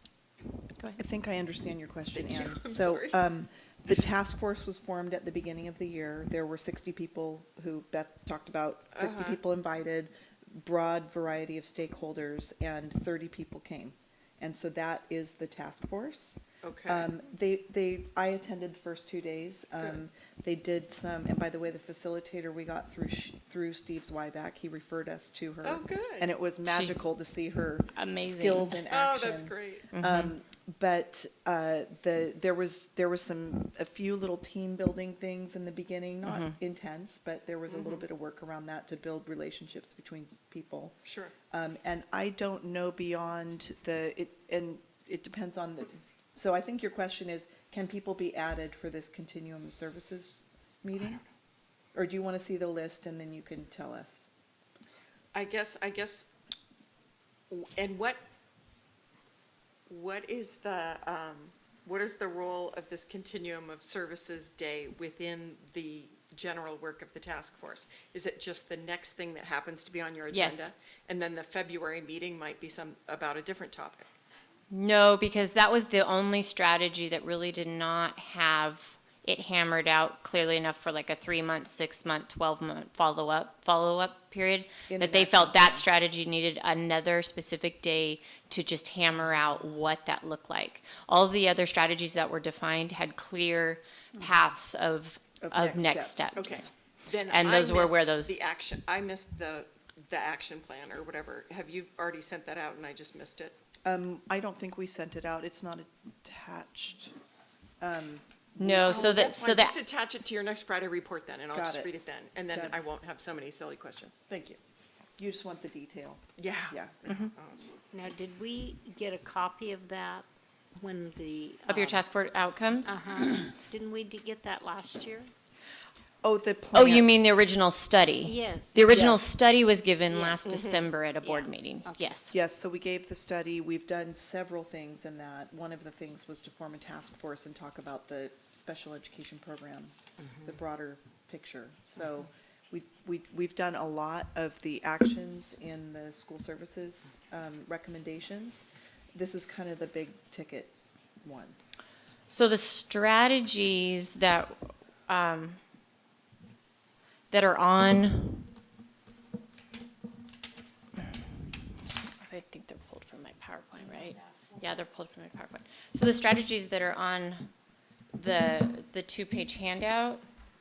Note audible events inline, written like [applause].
Go ahead. I think I understand your question, Thank you. Anne. [laughs] I'm So, sorry. um, the task force was formed at the beginning of the year. There were sixty people who Beth talked about, sixty Uh-huh. people invited, broad variety of stakeholders, and thirty people came. And so that is the task force. Okay. Um, they, they, I attended the first two days. Um, they did some, and by the way, the facilitator we got through, sh- through Steve Zweiback, he referred us to her. Oh, good. And it was magical to see her amazing. skills in Oh, action. that's great. Um, but uh, the there was there was some a few little team building things in the beginning, not intense, but there was a little bit of work around that to build relationships between people. Sure. Um, and I don't know beyond the it and it depends on the. So I think your question is, can people be added for this continuum of services meeting, or do you want to see the list and then you can tell us? I guess, I guess, and what, what is the, um, what is the role of this continuum of services day within the general work of the task force? Is it just the next thing that happens to be on your agenda? Yes. And then the February meeting might be some, about a different topic? No, because that was the only strategy that really did not have it hammered out clearly enough for like a three month, six month, 12 month follow up follow up period In that they that felt that strategy needed another specific day to just hammer out what that looked like. All the other strategies that were defined had clear paths of Mm-hmm. Of of next next steps. steps. Okay. Then And I those were where missed those- The action, I missed the, the action plan or whatever. Have you already sent that out and I just missed it? Um, I don't think we sent it out. It's not attached. No, Oh, so that Oh, That's so fine. that Just attach it to your next Friday report then, and I'll Got just it. read it then, and then Done. I won't have so many silly questions. Thank you. You just want the detail. Yeah. Yeah. Mm-hmm. Oh, Now, did we get a copy of that when the? of your um, task force outcomes? uh-huh. Didn't we d- get that last year? Oh, the plan. Oh, you mean the original study? Yes. The original Yes. study was given Yes. Mm-hmm. last December at a board Yeah. Oh. meeting. Okay. Yes. Yes, so we gave the study, we've done several things in that. One of the things was to form a task force and talk about the special education program, Mm-hmm. the broader picture. So we, we, we've done a lot of the actions in the school services um, recommendations. This is kind of the big ticket one. So the strategies that um, that are on. I think they're pulled from my PowerPoint, right? Yeah, they're pulled from my PowerPoint. So the strategies that are on the the two page handout